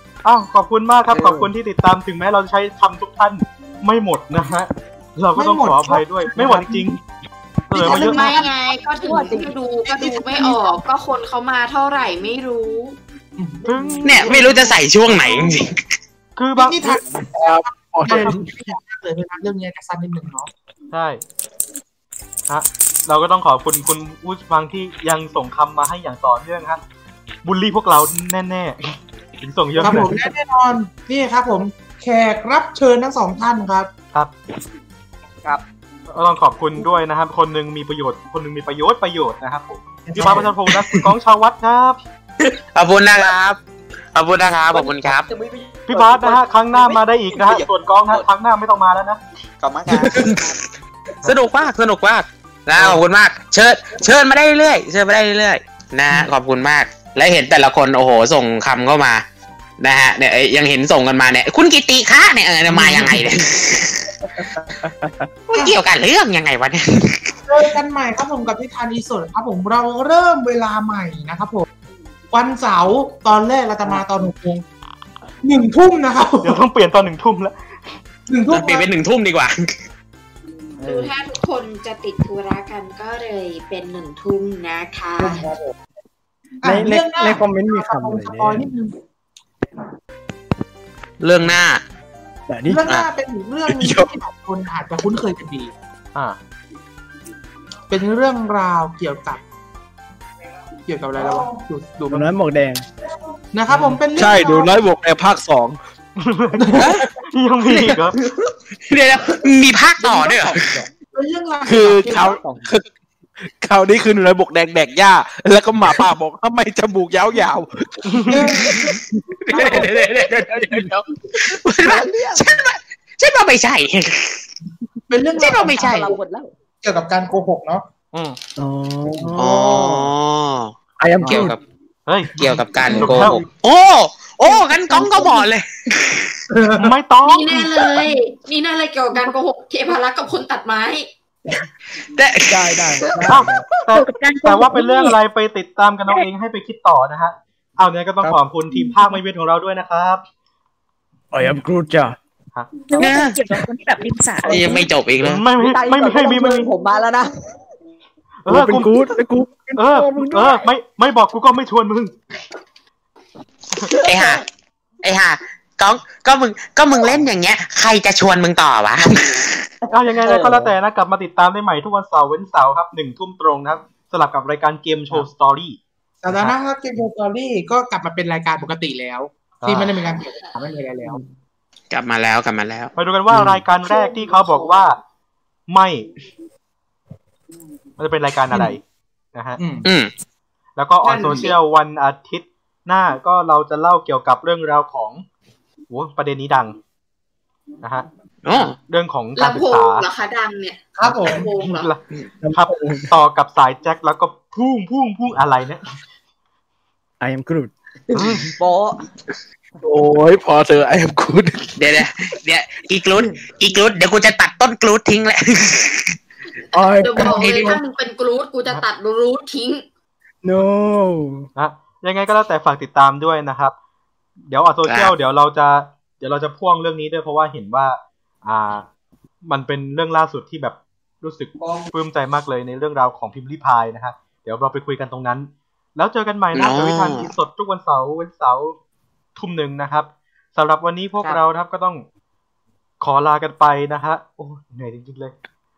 อ้าวขอบคุณมากครับ เออ ขอบคุณที่ติดตามถึงแม้เราจะใช้คำทุกท่านไม่หมดนะฮะ เราก็ต้อง ไม่หม ข ด ออภัยด้วย ไม่หมดจริงๆเออมาเยอะ ไม่ มาก ไง ก็ถึงไม่ดูก็ดูไม่ออก ก็คนเขามาเท่าไหร่ไม่รู้ ถึง เนี่ย ไม่รู้จะใส่ช่วงไหนจริง คือบาง นี่ทันแล้วโอเคเลยนะครับเรื่องนี้จะสั้นนิดหนึ่งเนาะ ใช่ฮะเราก็ต้องขอบคุณคุณผู้ฟังที่ยังส่งคำมาให้อย่างต่อเนื่องฮะบูลลี่พวกเราแน่ๆถึงส่งเยอะ ครับ ข ผ นาด ม นี้ และแน่นอน นี่ครับผม แขกรับเชิญทั้งสองท่านครับ ครับ ครับ ก็ต้องขอบคุณด้วยนะครับ คนหนึ่งมีประโยชน์ คนหนึ่งมีประโยชน์ประโยชน์นะครับผมพี่บ้าประชาพงศ์นะคุณก้องชาววัดครับ ๆขอบคุณนะครับ ขอบคุณนะครับ ขอบคุณครับ จะไม่ไป พี่บาสนะฮะครั้งหน้ามาได้อีกนะฮะส่วนกองนะฮะครั้งหน้าไม่ต้องมาแล้วนะ กลับมาครับ สนุกมาก สนุกมากนะขอบคุณมาก เชิญ เชิญมาได้เรื่อยๆ เชิญมาได้เรื่อยๆ นะขอบคุณมาก และเห็นแต่ละคน โอ้โห ส่งคำเข้ามา นะฮะ เนี่ยเอ้ยยังเห็นส่งกันมาเนี่ย คุณกิติคะเนี่ยเออเนี่ยมายังไง เนี่ย ไม่เกี่ยวกับเรื่องยังไงวะเนี่ย เจอกันใหม่ครับผมกับนิทานอีสดครับผมเราเริ่มเวลาใหม่นะครับผม วันเสาร์ตอนแรกเราจะมาตอนหกโมงหนึ่งทุ่มนะครับผม เดี๋ยวต้องเปลี่ยนตอนหนึ่งทุ่มแล้ว หนึ่งทุ่ม เปลี่ยนเป็นหนึ่งทุ่มดีกว่า ดูถ้าทุกคนจะติดธุระกันก็เลยเป็นหนึ่งทุ่มนะคะ ใน อ่ะ ใน เรื่องหน้า ในคอมเมนต์มีคำ ผ อะ ม ไรเนสปอยนิ ี่ย ดนึง เรื่องหน้า แต่นี่ เรื่องหน้าเป็นอีกเรื่องหนึงที่หลายคนอาจจะคุ้นเคยกันดี อ่า เป็นเรื่องราวเกี่ยวกับ เกี่ยวกับอะไรแล้ววะดูดู หนูน้อยหมวกแดง นะครับผมเป็นเรื่อง ใช่ดู ราว น้อยบวกในภาคสอง ยังมีอีกเหรอ เดี๋ยวนะมีภาคต่อด้วยเหรอ เป็นเรื่องราว คือ กี่ยวกับ เขาคือคราวนี้คือหนูน้อยบวกแดงแดกหญ้า แล้วก็หมาป่าบอกทำไมจมูกยาว เรื่อง เดี๋ยวเดี๋ยวเดี๋ยวเดี๋ยวเดี๋ยวเดี๋ยวเดี๋ยวฉันว่าฉันว่าไม่ใช่ เป็นเรื่อง ที่ ราว เราไม่ใช่ เราหมดแล้ว เกี่ยวกับการโกหกเนาะ อืม อ๋อ อ๋อ ไอแอมกรู เกี่ยว ด กับ เฮ้ย เกี่ยวกับการโกหกโอ้ โอ้กันก้องก็บอกเลย ไม่ต้อง นี่แน่เลย นี่แน่เลยเกี่ยวกับการโกหกเทพารักษ์กับคนตัดไม้ แต่ ได้ได้ได้ อ้าว แต่ เกี่ยวกับการโกหก แต่ว่าเป็นเรื่องอะไรไปติดตามกันเอาเองให้ไปคิดต่อนะฮะ เอาเนี่ยก็ต้องขอบคุณทีมภาคไม่เว้นของเราด้วยนะครับ ไอแอมกรูดจ้ะ นึกว่าเป็นเกี่ยวกับคนที่แบบริมสระอะไร ยังไม่จบอีกแล้ว ไม่ไม่ไม่มีไม่มีไม่มี ผมมาแล้วนะ เอ เออ อ เป็น กู กู๊ดเป็นกู๊ดเป็น เอ พ่ อ มึง เอ ด้ว อย ไม่ไม่บอกกูก็ไม่ชวนมึง ไอ้ห่าไอ้ห่าก้องก็มึงก็มึงเล่นอย่างเงี้ย ใครจะชวนมึงต่อวะ เอายังไงนะก็แล้วแต่นะ กลับมาติดตามได้ใหม่ทุกวันเสาร์เว้นเสาร์ครับหนึ่งทุ่มตรงนะครับสลับกับรายการเกมโชว์สตอรี่ สัปดาห์หน้าครับเกมโชว์สตอรี่ก็กลับมาเป็นรายการปกติแล้ว อ่า ที่ไม่ได้มีการเปลี่ยนแปลงไม่มีอะไรแล้ว กลับมาแล้วกลับมาแล้ว มาดูกันว่า อืม รายการแรกที่เขาบอกว่าไม่ มันจะเป็นรายการอะไรนะฮะ อืม อืม แล้วก็ออน นั่นดิ โซเชียลวันอาทิตย์หน้าก็เราจะเล่าเกี่ยวกับเรื่องราวของโอ้ประเด็นนี้ดังนะฮะ อ๋อ เรื่องของการ ลำ ศึ โพ กษางเหรอคะดังเนี่ย ครับผม ลำโพงเหรอ ครับต่อกับสายแจ็คแล้วก็พุ่งพุ่งพุ่งอะไรเนี่ย ไอแอมกรูด โป๊ะ ๆ โอ้ยพอเธอไอ้กูด เดี๋ยวเดี๋ยวเดี๋ยวอีกรุดอีกรุดเดี๋ยวกูจะตัดต้นกรุดทิ้งแหละ โอ้ย เดี๋ยวบอกเลยถ้ามึงเป็นกรูดกูจะตัดรูททิ้ง no นะยังไงก็แล้วแต่ฝากติดตามด้วยนะครับ เดี๋ยวออกโซเชียลเดี๋ยวเราจะเดี๋ยวเราจะพ่วงเรื่องนี้ด้วยเพราะว่าเห็นว่า อ่า มันเป็นเรื่องล่าสุดที่แบบรู้สึกปลื้มใจมากเลยในเรื่องราวของพิมพ์ลิพายนะฮะเดี๋ยวเราไปคุยกันตรงนั้น แล้วเจอกันใหม่นะ อ๋อ กับวิธานอีสดทุกวันเสาร์เว้นเสาร์ทุ่มหนึ่งนะครับสำหรับวันนี้พวก ครับ เราครับก็ต้องขอลากันไปนะฮะโอ้เหนื่อยจริงๆเลย